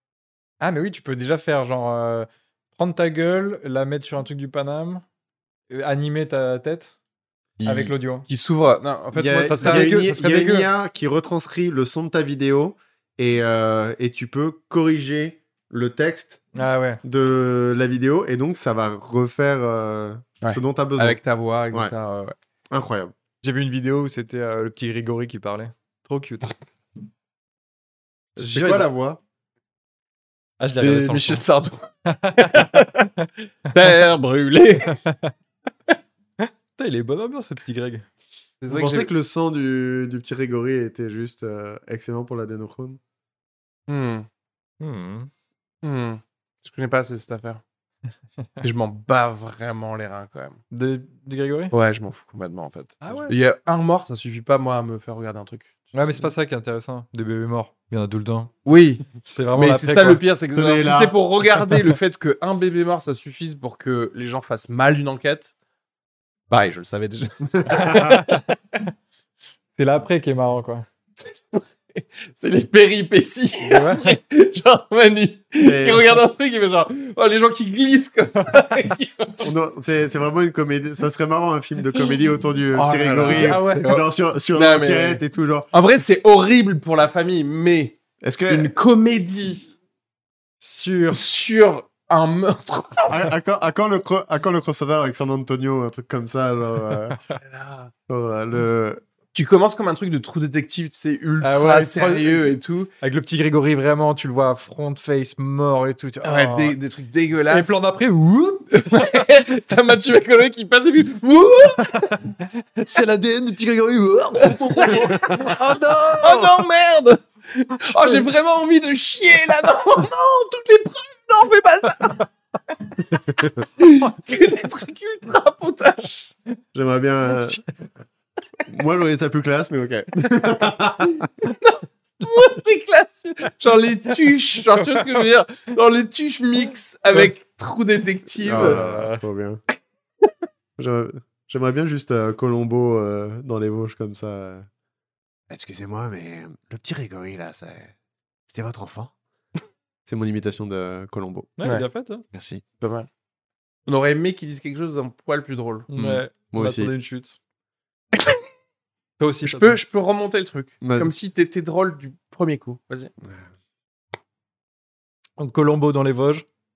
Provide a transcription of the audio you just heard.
Ah, mais oui, tu peux déjà faire genre. euh, prendre ta gueule, la mettre sur un truc du Paname, euh, animer ta tête Qui- avec l'audio. Qui s'ouvre. Non, en fait, Il y a- moi, ça ça serait il y a dégueu, ça une- serait il y a une dégueu. IA qui retranscrit le son de ta vidéo et, euh, et tu peux corriger le texte Ah ouais. de la vidéo et donc ça va refaire euh, Ouais. ce dont tu as besoin. avec ta euh, voix, etc. Ouais. ouais, ouais. Incroyable. J'ai vu une vidéo où c'était euh, le petit Grigori qui parlait. Trop cute. Je C'est jure, quoi il- la voix Ah, je l'ai regardé Et sans le Michel son. Sardou. Terre brûlée. Putain, il est bonne ambiance ce petit Greg. C'est Vous pensez que, le sang du, du petit Grégory était juste euh, excellent pour l'adénochrome Hmm, Hmm. hmm. Je connais pas assez cette affaire. Et je m'en bats vraiment les reins quand même. De, de Grégory Ouais, je m'en fous complètement en fait. Ah ouais Il y a un mort, ça suffit pas moi à me faire regarder un truc. Ouais, mais c'est pas ça qui est intéressant. Des bébés morts. Il y en a tout le temps. Oui, C'est vraiment mais la c'est paix, ça quoi. le pire, c'est que Tenez, alors, si là. c'était pour regarder le fait qu'un bébé mort ça suffise pour que les gens fassent mal une enquête. Pareil, je le savais déjà. C'est l'après qui est marrant, quoi. C'est les péripéties. Et ouais. genre Manu Et- qui regarde un truc, il fait genre oh, les gens qui glissent comme ça. On a- C'est c'est vraiment une comédie. Ça serait marrant un film de comédie autour du euh, Oh petit là là, Grégory. Ah ouais. c'est hor- Genre sur, sur Non, mais- l'enquête et tout. Genre, En vrai, c'est horrible pour la famille, mais est-ce que. une comédie Sur. sur un meurtre. À, à quand, à quand le cro- à quand le crossover avec San Antonio Un truc comme ça, genre. euh, genre, euh, le... Tu commences comme un truc de trou détective, tu sais, ultra Ah ouais, sérieux et tout. Avec le petit Grégory, vraiment, tu le vois front face, mort et tout. tu- Ouais, Oh. des, des trucs Et dégueulasses. plan d'après, ouh, T'as Mathieu McConaughey qui passe et puis. Ouh c'est l'ADN du petit Grégory. ouh. oh ah non Oh non, merde Oh, j'ai vraiment envie de chier là Non, non Toutes les preuves Non, fais pas ça Que des trucs ultra potaches J'aimerais bien. euh, Moi, j'aurais ça plus classe, mais ok. C'est classe. Genre les tuches, genre tu vois ce que je veux dire Genre les tuches mix avec trou détective. Ah là là, trop bien. J'aimerais j'aimerais bien juste euh, Colombo euh, dans les Vosges comme ça. euh. Excusez-moi, mais le petit Grégory là, c'est- c'était votre enfant C'est mon imitation de Colombo. Ouais, Ouais. bien fait, hein. Merci. Pas mal. On aurait aimé qu'ils disent quelque chose d'un poil plus drôle. Mm. Ouais, Moi on aussi. attendait une chute. Toi aussi, Je t'as- peux, je peux remonter le truc. Vas-y. Comme si t'étais drôle du premier coup. Vas-y. Donc, Colombo dans les Vosges.